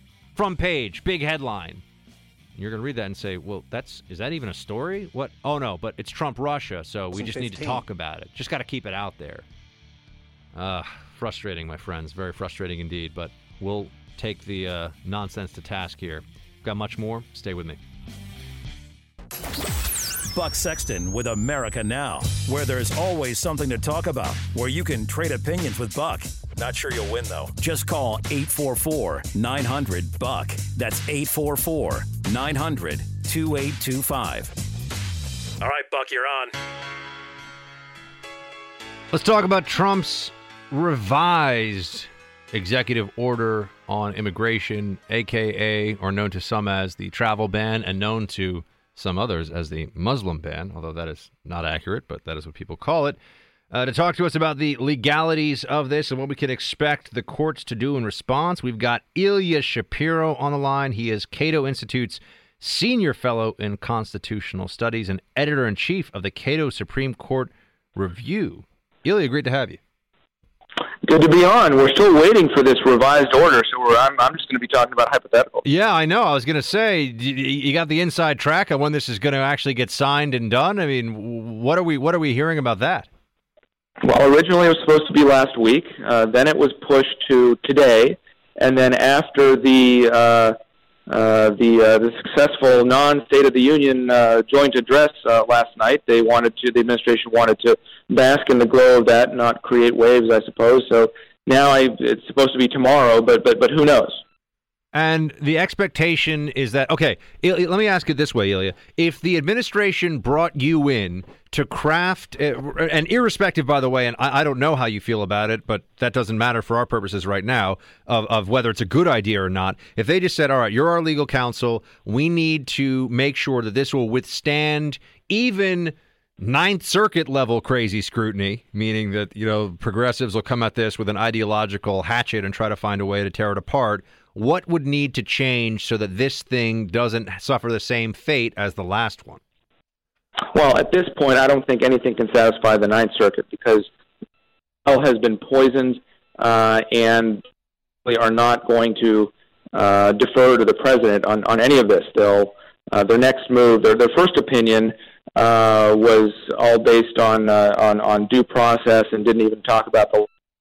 Front page, big headline. You're going to read that and say, "Well, that's is that even a story? What? Oh no, but it's Trump Russia, so we just need to talk about it. Just got to keep it out there." Uh, frustrating, my friends. Very frustrating indeed. But we'll take the uh, nonsense to task here. Got much more? Stay with me. Buck Sexton with America Now, where there's always something to talk about, where you can trade opinions with Buck. Not sure you'll win, though. Just call 844 900 Buck. That's 844 900 2825. All right, Buck, you're on. Let's talk about Trump's revised executive order on immigration, aka, or known to some as the travel ban, and known to some others as the Muslim ban, although that is not accurate, but that is what people call it. Uh, to talk to us about the legalities of this and what we can expect the courts to do in response, we've got Ilya Shapiro on the line. He is Cato Institute's senior fellow in constitutional studies and editor in chief of the Cato Supreme Court Review. Ilya, great to have you. Good to be on. We're still waiting for this revised order, so we're, I'm, I'm just going to be talking about hypotheticals. Yeah, I know. I was going to say, you got the inside track on when this is going to actually get signed and done. I mean, what are we what are we hearing about that? Well, originally it was supposed to be last week. Uh, then it was pushed to today, and then after the uh, uh, the uh, the successful non-State of the Union uh, joint address uh, last night, they wanted to. The administration wanted to bask in the glow of that, not create waves, I suppose. So now I, it's supposed to be tomorrow, but but but who knows? And the expectation is that okay. Let me ask it this way, Ilya: If the administration brought you in to craft, uh, and irrespective, by the way, and I, I don't know how you feel about it, but that doesn't matter for our purposes right now of, of whether it's a good idea or not. If they just said, "All right, you're our legal counsel. We need to make sure that this will withstand even." Ninth Circuit level crazy scrutiny, meaning that you know progressives will come at this with an ideological hatchet and try to find a way to tear it apart. What would need to change so that this thing doesn't suffer the same fate as the last one? Well, at this point, I don't think anything can satisfy the Ninth Circuit because well has been poisoned, uh, and they are not going to uh, defer to the president on, on any of this. They'll uh, their next move, their their first opinion uh, was all based on uh, on on due process and didn't even talk about the.